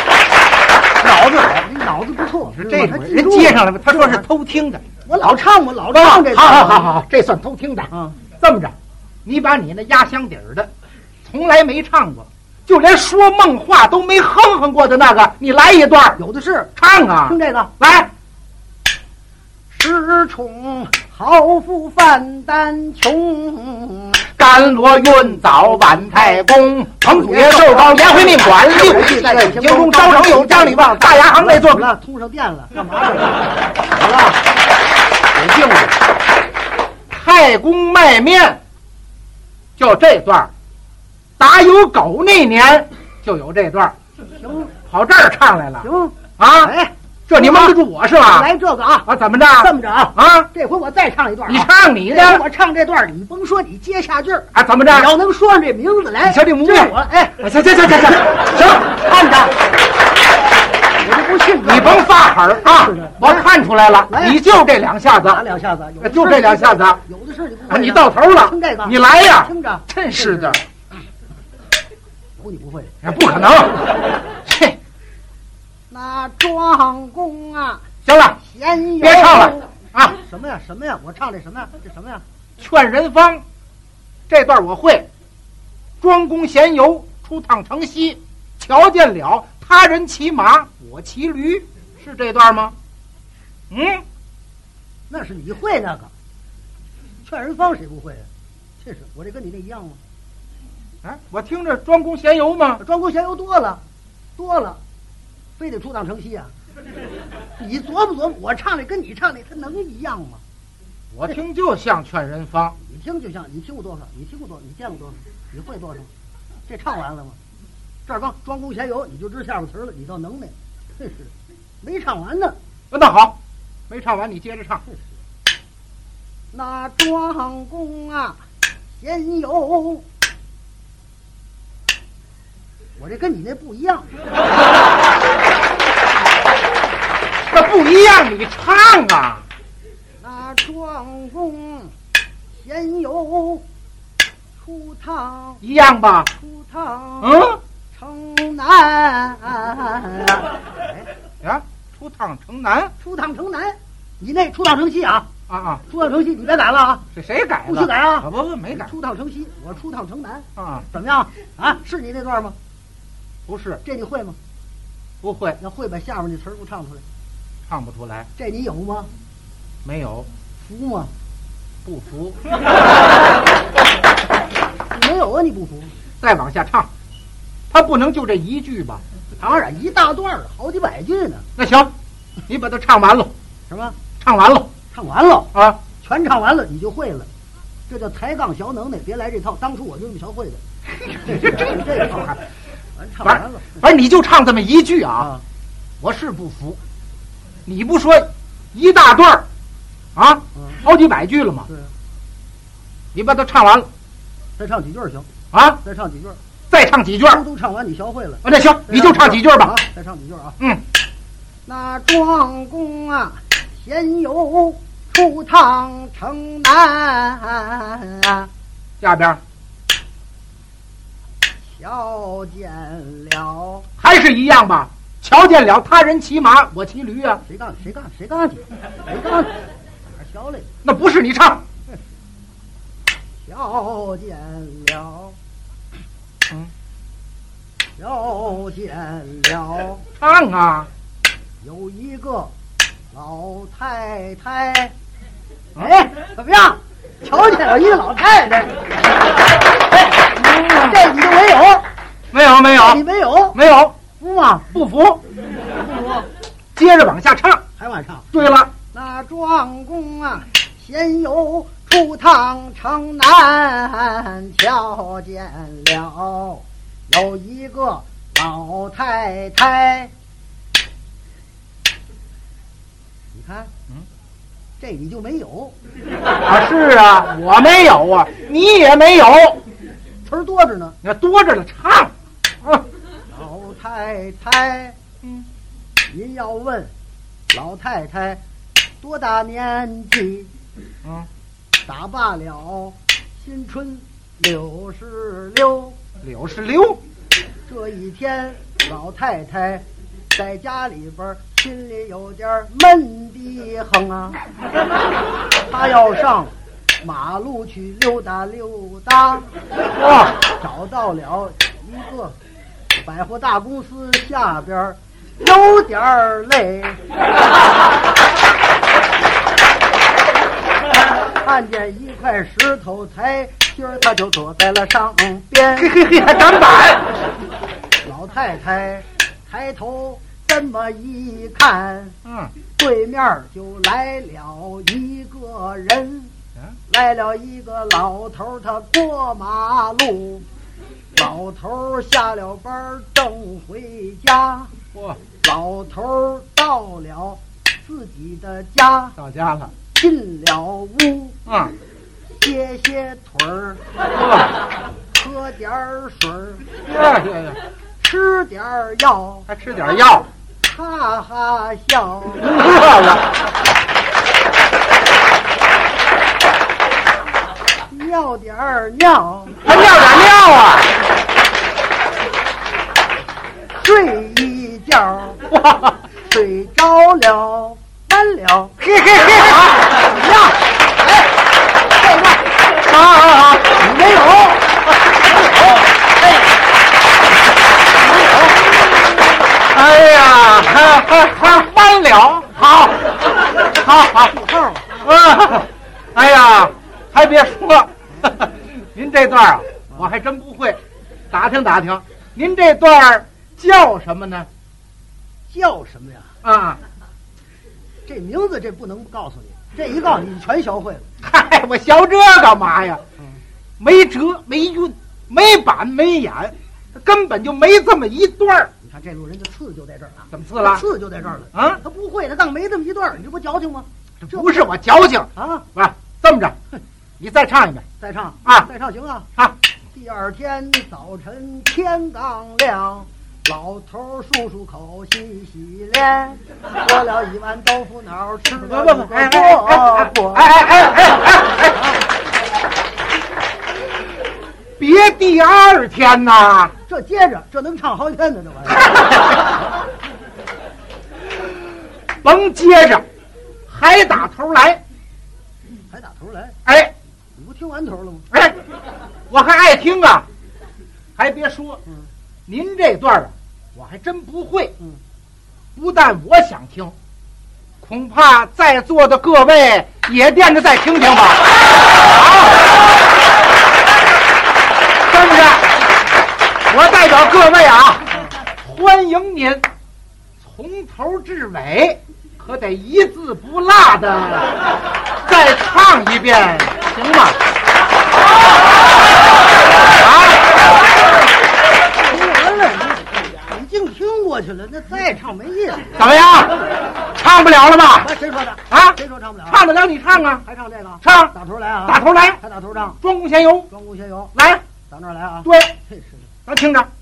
家伙，脑子好，你脑子不错，是是这吧种他人接上来了，他说是是偷听的。我老唱，我老唱这个，好好好好，啊这算偷听的。嗯，这么着，你把你那压箱底儿的，从来没唱过，就连说梦话都没哼哼过的那个，你来一段儿有的是，唱啊听，这个。来，恃宠豪富犯丹穷，甘罗运早晚太公，彭祖爷寿哎高，颜回命管，六气在天中，招成有张李旺，大牙行内坐怎么了，通上电了，干嘛去了？好了，有病吧？太公卖面，就这段儿，打有狗那年就有这段儿，行跑这儿唱来了行，啊！哎，这你蒙得住我是吧？来这个啊，啊，怎么着？这么着啊，啊？这回我再唱一段啊，你唱你这回的我唱这段，你甭说，你接下句儿，啊？怎么你着？要能说上这名字来，你瞧这模样我哎，哎行行行行行行，看着，我就不信你甭发狠儿啊是的！我看出来了，来你就这两下子打两下子，有的是就这两下子啊，有的是你不会啊，的你到头了听这个，你来呀！听着，哦真是的，有你不会的。哎不可能。嘿，那庄公啊，行了，闲游别唱了啊！什么呀？什么呀？我唱这什么呀？这什么呀？劝人方，这段我会。庄公闲游出趟城西，瞧见了他人骑马，我骑驴，是这段吗？嗯，那是你会那个，劝人方谁不会啊？这是我这跟你那一样吗？哎，我听着庄公闲游吗？庄公闲游多了，多了，非得出趟城西啊？你琢磨琢磨，我唱的跟你唱的，它能一样吗？我听就像劝人方，你听就像，你听过多少？你听过多少？你见过多少？你会多少？这唱完了吗？这儿刚庄公闲游，你就知下边词儿了，你倒能耐， 真是没唱完呢。那好，没唱完你接着唱。那庄公啊，闲游。我这跟你那不一样，那不一样，你唱啊！那庄公闲游出趟一样吧？出趟嗯，城南，哎呀，出趟城南出趟城南，你那出趟城西啊，啊啊！出趟城西你别改了啊，是谁改的？不许改啊不不，没改出趟城西，我出趟城南，啊！怎么样啊？是你那段吗？不是，这你会吗？不会，要会把下面那词儿给我唱出来，唱不出来，这你有吗？没有，服吗？不服。没有啊，你不服？再往下唱，他不能就这一句吧？当然一大段儿，好几百句呢，那行，你把它唱完了，是吧？唱完了唱完了，啊！全唱完了，你就会了。这叫抬杠小能耐，别来这套。当初我就这么学会的。这这这个好看，完唱完了反正哎你就唱这么一句啊！啊，我是不服，你不说一大段儿啊，嗯，好几百句了吗？对啊，你把它唱完了再唱几句儿行，啊，再唱几句儿，再唱几句儿都都唱完你学会了，啊，那行，你就唱几句儿吧啊。，再唱几句儿啊。嗯，那庄公啊，闲游出趟城南，下边儿瞧见了还是一样吧。瞧见了他人骑马，我骑驴啊，谁干谁干谁干的？谁干的？哪儿瞧来？那不是你唱。瞧见了，嗯，瞧见了，唱啊，有一个老太太。哎，怎么样？瞧见了一个老太太，哎，这你就没有，没有没你有没有，没有，不啊嘛？不服，接着往下唱。还往上。对了，那庄公啊，闲游出趟城南，瞧见了有一个老太太。你看，嗯，这你就没有，啊是啊，我没有啊，你也没有，词儿多着呢。你看多着了唱。啊，老太太，嗯，您要问老太太多大年纪？嗯，打罢了新春六十六。柳是溜，这一天，老太太在家里边儿心里有点儿闷的很啊，她要上马路去溜达溜达。哇，找到了一个百货大公司下边儿，有点儿累。看见一块石头台阶儿，他就坐在了上边。嘿嘿嘿，还敢摆？老太太抬头这么一看，嗯，对面儿就来了一个人啊，来了一个老头儿，他过马路。老头儿下了班儿正回家，哇，老头儿到了自己的家，到家了。进了屋，嗯，歇歇腿儿，哇，喝点儿水儿，这这这吃点儿药，还吃点药，嗯哈哈笑。饿了。尿点儿尿， 还尿点尿啊！睡一觉，哇，睡着了，完了。嘿嘿嘿，好，怎么样？哎，这个，好好好，你没有，没有，哎，没有。哎呀，还还还翻了，好，好好。号啊，哎呀，还别说，您这段啊，我还真不会，打听打听，您这段儿叫什么呢？叫什么呀？啊，这名字这不能告诉你，这一告诉你全学会了。 嗨，哎我学这干嘛呀？没辙，没韵，没板，没眼，根本就没这么一段儿，你看这路人的刺就在这儿啊，怎么刺了？刺就在这儿了。啊，他不会，他当没这么一段儿，你这不矫情吗？这不是我矫情，啊，不是这么着，你再唱一遍再唱啊再唱行啊。啊！第二天早晨天刚亮，老头儿漱漱口，洗洗脸，做了一碗豆腐脑，吃不了不一不，哎哎哎个哎饽饽。哎哎哎哎！别第二天呐！这接着，这能唱好几天呢，这玩意 儿。甭接着，还打头来。还打头来，哎你不听完头了吗？哎，我还爱听啊！还别说嗯，您这段啊，我还真不会嗯。不但我想听，恐怕在座的各位也惦着再听听吧。 好，是不是？我代表各位啊，欢迎您从头至尾，可得一字不落的再唱一遍，行吗？啊！听完了，你已经听过去了，那再唱没意思。怎么样？唱不了了吧？哎，谁说的？啊，谁说唱不了？唱得了你唱啊，还唱这个？唱打头来啊！打头来，还打头唱，庄公闲游庄公闲游，来，打那儿来啊！对，这是的咱听着，